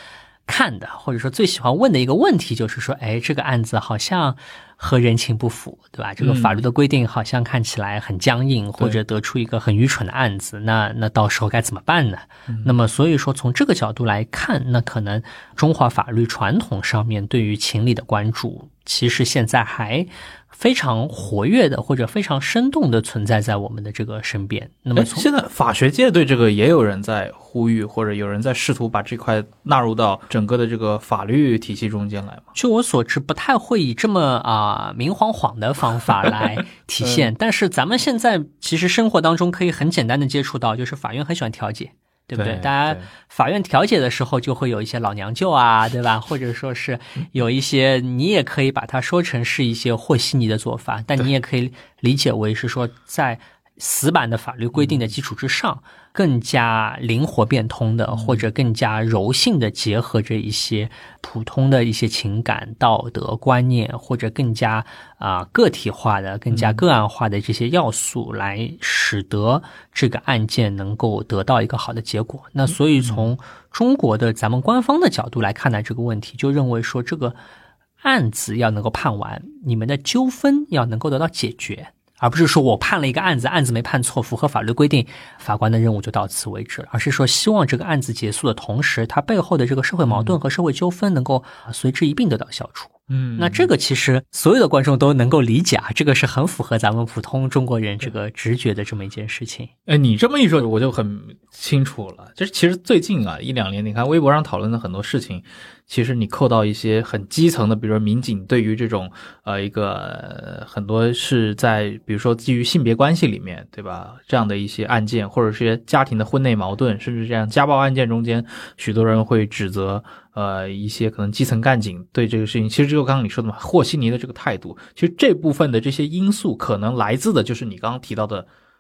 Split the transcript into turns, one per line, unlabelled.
看的，或者说最喜欢问的一个问题就是说，哎，这个案子好像和人情不符，对吧？这个法律的规定好像看起来很僵硬，或者得出一个很愚蠢的案子，那那到时候该怎么办呢？那么，所以说从这个角度来看，那可能中华法律传统上面对于情理的关注，其实现在还。非常活跃的或者非常生动的存在在我们的这个身边。那么，
现在法学界对这个也有人在呼吁，或者有人在试图把这块纳入到整个的这个法律体系中间来吗？
据我所知，不太会以这么啊明晃晃的方法来体现。但是咱们现在其实生活当中可以很简单的接触到，就是法院很喜欢调解。对不对？大家法院调解的时候，就会有一些老娘舅啊，对吧？或者说是有一些，你也可以把它说成是一些和稀泥的做法，但你也可以理解为是说，在死板的法律规定的基础之上，更加灵活变通的，或者更加柔性的结合着一些普通的一些情感、道德观念，或者更加啊个体化的、更加个案化的这些要素，来使得这个案件能够得到一个好的结果。那所以从中国的咱们官方的角度来看待这个问题，就认为说这个案子要能够判完，你们的纠纷要能够得到解决。而不是说我判了一个案子，案子没判错，符合法律规定，法官的任务就到此为止了。而是说，希望这个案子结束的同时，它背后的这个社会矛盾和社会纠纷能够随之一并得到消除。
嗯，
那这个其实所有的观众都能够理解啊，这个是很符合咱们普通中国人这个直觉的这么一件事情。
哎，你这么一说，我就很清楚了。就是其实最近啊一两年，你看微博上讨论的很多事情。其实你扣到一些很基层的，比如说民警对于这种呃一个很多是在比如说基于性别关系里面，对吧？这样的一些案件，或者是家庭的婚内矛盾，甚至这样家暴案件中间，许多人会指责呃一些可能基层干警对这个事情，其实就刚刚你说的嘛，和稀泥的这个态度，其实这部分的这些因素可能来自的就是你刚刚提到的。